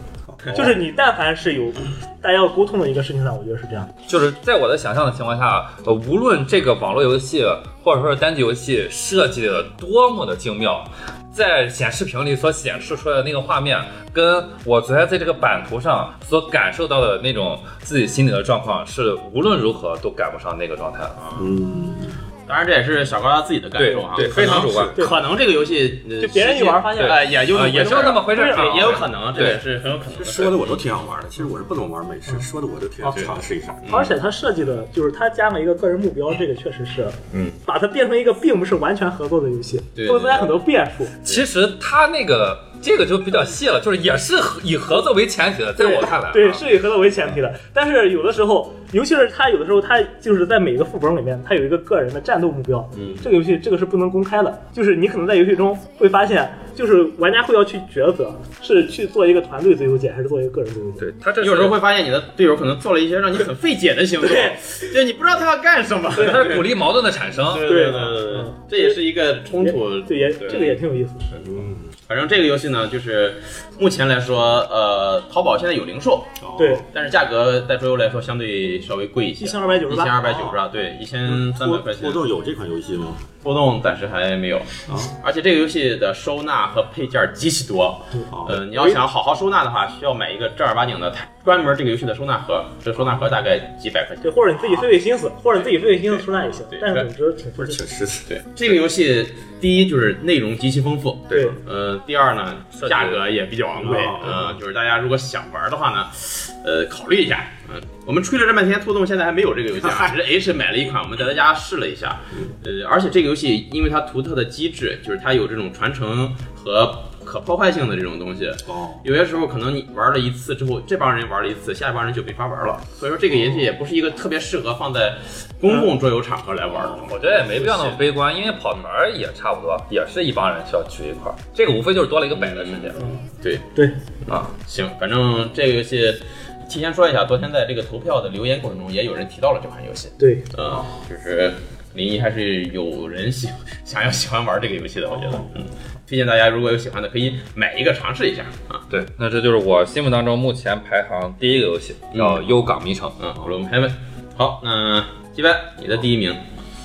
就是你但凡是有大家要沟通的一个事情上，我觉得是这样。就是在我的想象的情况下，呃，无论这个网络游戏或者说是单机游戏设计的多么的精妙，在显示屏里所显示出来的那个画面，跟我昨天在这个版图上所感受到的那种自己心里的状况，是无论如何都赶不上那个状态啊的。嗯当然这也是小高他自己的感受啊，对对可能非常主观是可能这个游戏呃就别人一玩发现实际呃也就呃也是那么回事对儿啊也有可能，这对也是很有可能的事说的我都挺想玩的，其实我是不怎么玩美食，说的我都挺想尝试一下。而且它设计的就是它加了一个个人目标，这个确实是，嗯，把它变成一个并不是完全合作的游戏对，会增加很多变数。其实它那个这个就比较细了，就是也是以合作为前提的，在我看来啊，对，是以合作为前提的。但是有的时候，尤其是他有的时候，他就是在每个副本里面，他有一个个人的战斗目标。嗯这个游戏这个是不能公开的，就是你可能在游戏中会发现，就是玩家会要去抉择，是去做一个团队最优解，还是做一个个人最优解？对他这是有时候会发现你的队友可能做了一些让你很费解的行动， 就你不知道他要干什么。对他是鼓励矛盾的产生， 对对对对对，这也是一个冲突。对，也对哦这个也挺有意思的。反正这个游戏呢，就是目前来说，呃，淘宝现在有零售，对，但是价格在桌游来说相对稍微贵一些，一千二百九十一八，千二百九十八，对，一千三百块钱破。嗯豆有这款游戏吗？波动暂时还没有啊，而且这个游戏的收纳和配件极其多，啊，呃，你要想好好收纳的话，需要买一个正儿八经的专门这个游戏的收纳盒，这收纳盒大概几百块钱。对，或者你自己费费心思，或者你自己费费心思出那也行对，但是总之挺不是挺实在。对，这个游戏第一就是内容极其丰富，对，呃，第二呢，设计价格也比较昂贵，哦呃，就是大家如果想玩的话呢，呃，考虑一下。嗯，我们吹了这半天，兔洞现在还没有这个游戏啊，只是 H 买了一款，我们在他家试了一下。呃，而且这个游戏因为它独特的机制，就是它有这种传承和可破坏性的这种东西。哦，有些时候可能你玩了一次之后，这帮人玩了一次，下一帮人就没法玩了。所以说这个游戏也不是一个特别适合放在公共桌游场合来玩的。我觉得也没必要那么悲观，因为跑团儿也差不多，也是一帮人需要聚一块儿，这个无非就是多了一个摆的时间对对啊，行，反正这个游戏提前说一下，昨天在这个投票的留言过程中，也有人提到了这款游戏，对，呃，就是临沂还是有人喜想要喜欢 玩这个游戏的，我觉得，嗯，推荐大家如果有喜欢的，可以买一个尝试一下啊。对，那这就是我心目当中目前排行第一个游戏，叫《幽港迷城》。嗯，我们排位，好，那鸡班你的第一名，